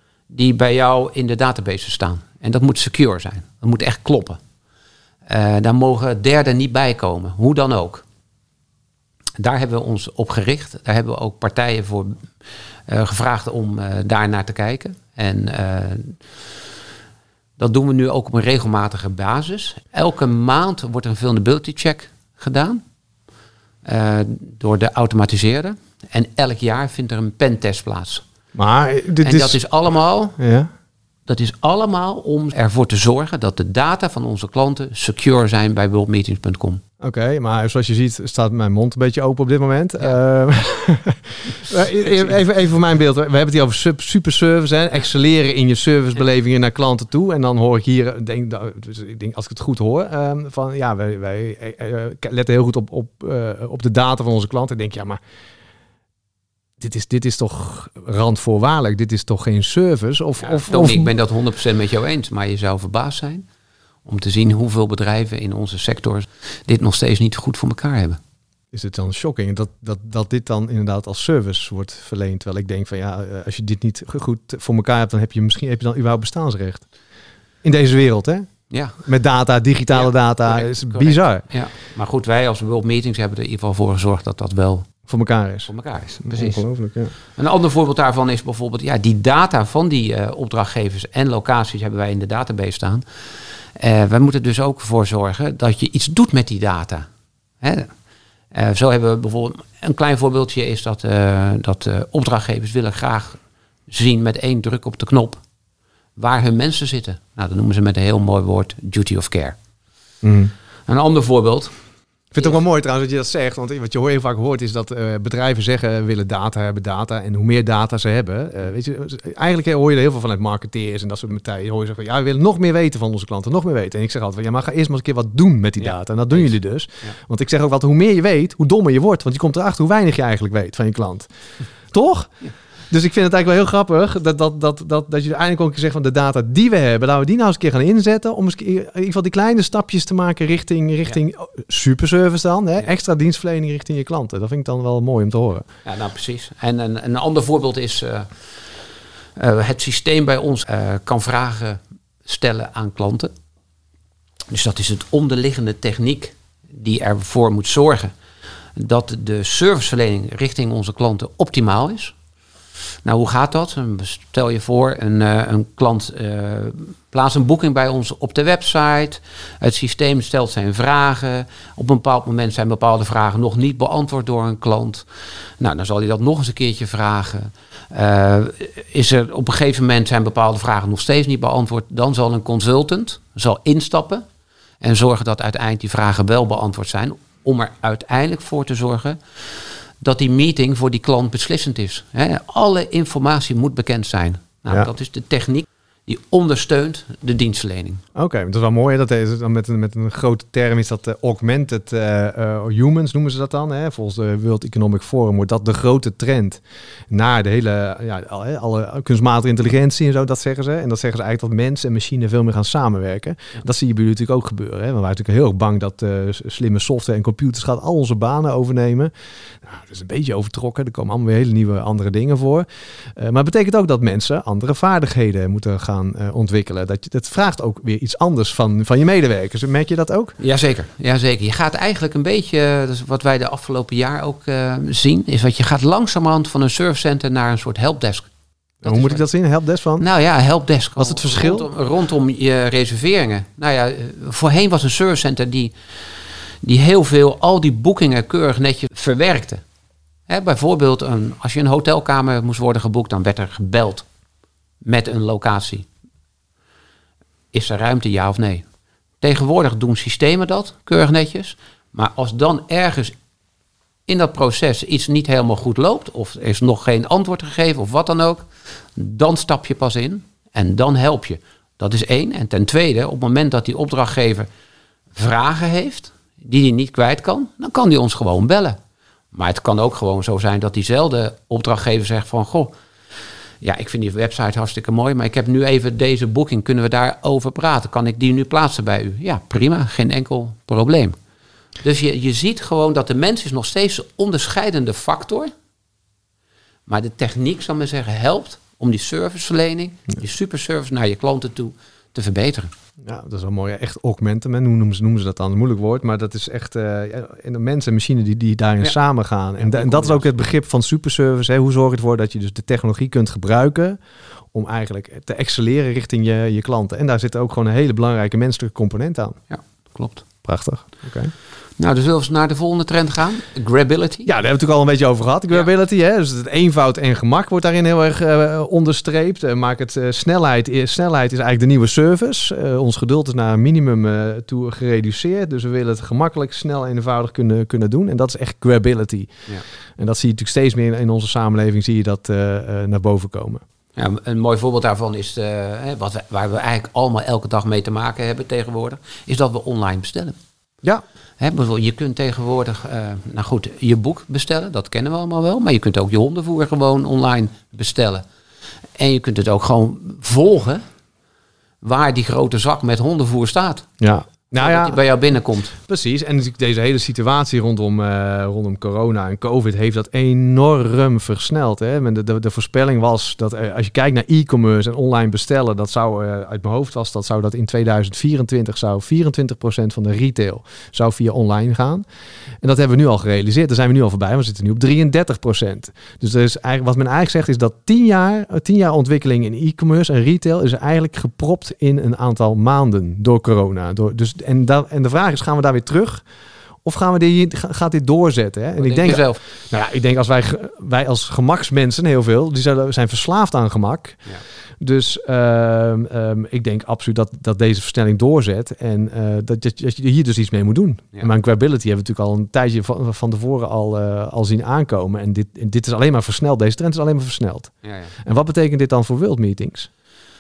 die bij jou in de database staan. En dat moet secure zijn. Dat moet echt kloppen. Eh, daar mogen derden niet bij komen, hoe dan ook. Daar hebben we ons op gericht. Daar hebben we ook partijen voor eh, gevraagd om eh, daar naar te kijken. En dat doen we nu ook op een regelmatige basis. Elke maand wordt er een vulnerability check gedaan door de automatiseerder. En elk jaar vindt er een pentest plaats. Maar dit en dat is allemaal Ja. dat is allemaal om ervoor te zorgen dat de data van onze klanten secure zijn bij worldmeetings.com. Oké, maar zoals je ziet staat mijn mond een beetje open op dit moment. Ehm, even, even voor mijn beeld. We hebben het hier over sub, superservice. Hè? Excelleren in je servicebelevingen naar klanten toe. En dan hoor ik hier, denk, dus ik denk als ik het goed hoor, ehm, van ja, wij, wij eh, eh, letten heel goed op, op, eh, op de data van onze klanten. Ik denk, ja, maar dit is, dit is toch randvoorwaardelijk? Dit is toch geen service? Of, Ja, of, Tony, of, ik ben dat 100% met jou eens, maar je zou verbaasd zijn om te zien hoeveel bedrijven in onze sector dit nog steeds niet goed voor elkaar hebben. is het dan shocking dat, dat, dat dit dan inderdaad als service wordt verleend. Terwijl ik denk van ja, eh, als je dit niet goed voor elkaar hebt, dan heb je misschien heb je dan überhaupt bestaansrecht. In deze wereld, hè? Ja, Met data, digitale Ja, data. correct, is correct. bizar ja. Maar goed, wij als World Meetings hebben er in ieder geval voor gezorgd dat dat wel voor elkaar is. voor elkaar is. Precies. Ongelooflijk, ja. Een ander voorbeeld daarvan is bijvoorbeeld ja, die data van die eh, opdrachtgevers en locaties hebben wij in de database staan. Eh wij moeten dus ook voor zorgen dat je iets doet met die data. Hè? Eh, zo hebben we bijvoorbeeld een klein voorbeeldje is dat, dat opdrachtgevers willen graag zien met één druk op de knop waar hun mensen zitten. Nou, dat noemen ze met een heel mooi woord duty of care. Mm. Een ander voorbeeld. Ik vind het ook wel mooi trouwens dat je dat zegt. Want wat je heel vaak hoort is dat eh, bedrijven zeggen willen data hebben, data. En hoe meer data ze hebben. eh, weet je, eigenlijk hoor je er heel veel vanuit marketeers en dat soort partijen. Hoor je zeggen, ja, we willen nog meer weten van onze klanten, nog meer weten. En ik zeg altijd, ja, maar ga eerst maar eens een keer wat doen met die Ja, data. En dat doen jullie dus. Ja. Want ik zeg ook altijd, hoe meer je weet, hoe dommer je wordt. Want je komt erachter hoe weinig je eigenlijk weet van je klant. Toch? Dus ik vind het eigenlijk wel heel grappig dat, dat, dat, dat, dat je uiteindelijk ook zegt van de data die we hebben, laten we die nou eens een keer gaan inzetten. Om eens in ieder geval die kleine stapjes te maken richting, richting superservice dan. Hè? Extra dienstverlening richting je klanten. Dat vind ik dan wel mooi om te horen. Ja, nou precies. En een, een ander voorbeeld is eh, eh, het systeem bij ons eh, kan vragen stellen aan klanten. Dus dat is het onderliggende techniek die ervoor moet zorgen dat de serviceverlening richting onze klanten optimaal is. Nou, hoe gaat dat? Stel je voor, een, eh, een klant eh, plaatst een boeking bij ons op de website. Het systeem stelt zijn vragen. Op een bepaald moment zijn bepaalde vragen nog niet beantwoord door een klant. Nou, dan zal hij dat nog eens een keertje vragen. Eh, is er op een gegeven moment zijn bepaalde vragen nog steeds niet beantwoord, dan zal een consultant zal instappen en zorgen dat uiteindelijk die vragen wel beantwoord zijn, om er uiteindelijk voor te zorgen dat die meeting voor die klant beslissend is. Hè, alle informatie moet bekend zijn. Nou, Ja. dat is de techniek die ondersteunt de dienstverlening. Oké, dat is wel mooi. Dat is dan met, een, met een grote term is dat eh, augmented eh, eh, humans noemen ze dat dan. Hè? Volgens de World Economic Forum wordt dat de grote trend naar de hele ja, al- hè, alle kunstmatige intelligentie en zo. Dat zeggen ze. En dat zeggen ze eigenlijk dat mens en machine veel meer gaan samenwerken. Dat zie je bij natuurlijk ook gebeuren. Hè? Want wij zijn natuurlijk heel erg bang dat slimme software en computers gaat al onze banen overnemen. Nou, dat is een beetje overtrokken. Er komen allemaal weer hele nieuwe andere dingen voor. Maar het betekent ook dat mensen andere vaardigheden moeten gaan eh, ontwikkelen. Dat, je, dat vraagt ook weer iets anders van, van je medewerkers. Merk je dat ook? Jazeker, jazeker. Je gaat eigenlijk een beetje, dat is wat wij de afgelopen jaar ook eh, zien, is dat je gaat langzamerhand van een servicecenter naar een soort helpdesk. Hoe moet ik dat zien? Helpdesk van? Nou ja, helpdesk. Wat is het verschil? Rondom, rondom je reserveringen. Nou ja, eh, voorheen was een servicecenter die, die heel veel, al die boekingen keurig netjes verwerkte. Hè, bijvoorbeeld, een, als je een hotelkamer moest worden geboekt, dan werd er gebeld met een locatie. Is er ruimte, ja of nee? Tegenwoordig doen systemen dat, keurig netjes. Maar als dan ergens in dat proces iets niet helemaal goed loopt, of er is nog geen antwoord gegeven, of wat dan ook, dan stap je pas in en dan help je. Dat is één. En ten tweede, op het moment dat die opdrachtgever vragen heeft, die hij niet kwijt kan, dan kan hij ons gewoon bellen. Maar het kan ook gewoon zo zijn dat diezelfde opdrachtgever zegt van, goh, ja, ik vind die website hartstikke mooi, maar ik heb nu even deze boeking, kunnen we daarover praten? Kan ik die nu plaatsen bij u? Ja, prima, geen enkel probleem. Dus je, je ziet gewoon dat de mens is nog steeds de onderscheidende factor. Maar de techniek, zal ik maar zeggen, helpt om die serviceverlening, die superservice naar je klanten toe te verbeteren. Ja, dat is wel mooi. Echt augmenten, hoe noemen ze, noemen ze dat dan? Een moeilijk woord, maar dat is echt ja, en de mensen en machine die, die daarin Ja. samen gaan. En, Ja, en dat is ook het begrip van superservice. Hè? Hoe zorg je ervoor dat je dus de technologie kunt gebruiken om eigenlijk te excelleren richting je, je klanten. En daar zit ook gewoon een hele belangrijke menselijke component aan. Klopt. Prachtig. Oké. Nou, dus zullen we naar de volgende trend gaan? Grability. Ja, daar hebben we het natuurlijk al een beetje over gehad. Grability, hè? Dus het eenvoud en gemak wordt daarin heel erg eh, onderstreept. Eh, maak het eh, snelheid. is- Snelheid is eigenlijk de nieuwe service. Ons geduld is naar een minimum toe gereduceerd. Dus we willen het gemakkelijk, snel en eenvoudig kunnen, kunnen doen. En dat is echt grability. Ja. En dat zie je natuurlijk steeds meer in onze samenleving. Zie je dat naar boven komen. Ja, een mooi voorbeeld daarvan is, wat we, waar we eigenlijk allemaal elke dag mee te maken hebben tegenwoordig, is dat we online bestellen. Ja, Bijvoorbeeld, je kunt tegenwoordig, eh, nou goed, je boek bestellen, dat kennen we allemaal wel. Maar je kunt ook je hondenvoer gewoon online bestellen. En je kunt het ook gewoon volgen waar die grote zak met hondenvoer staat. ja. Nou ja, bij jou binnenkomt. Precies, en natuurlijk deze hele situatie rondom, eh, rondom corona en covid heeft dat enorm versneld. Hè? De, de, de voorspelling was dat eh, als je kijkt naar e-commerce en online bestellen, dat zou eh, uit mijn hoofd was dat zou dat in 2024 zou 24% van de retail zou via online gaan. En dat hebben we nu al gerealiseerd. Daar zijn we nu al voorbij. We zitten nu op 33%. Dus er is eigenlijk, wat men eigenlijk zegt is dat 10 jaar, 10 jaar ontwikkeling in e-commerce en retail is eigenlijk gepropt in een aantal maanden door corona. Door, dus, en, da, en de vraag is, gaan we daar weer terug? Of gaan we dit, gaat dit doorzetten? Hè? En Wat ik denk zelf. nou ja, ik denk als wij, wij als gemaksmensen, heel veel, die zijn, verslaafd aan gemak. Ja. Dus ehm, ehm, ik denk absoluut dat, dat deze versnelling doorzet. En eh, dat, dat, dat je hier dus iets mee moet doen. Ja. En Manquability hebben we natuurlijk al een tijdje van, van tevoren al, eh, al zien aankomen. En dit, en dit is alleen maar versneld. Deze trend is alleen maar versneld. Ja, ja. En wat betekent dit dan voor World Meetings?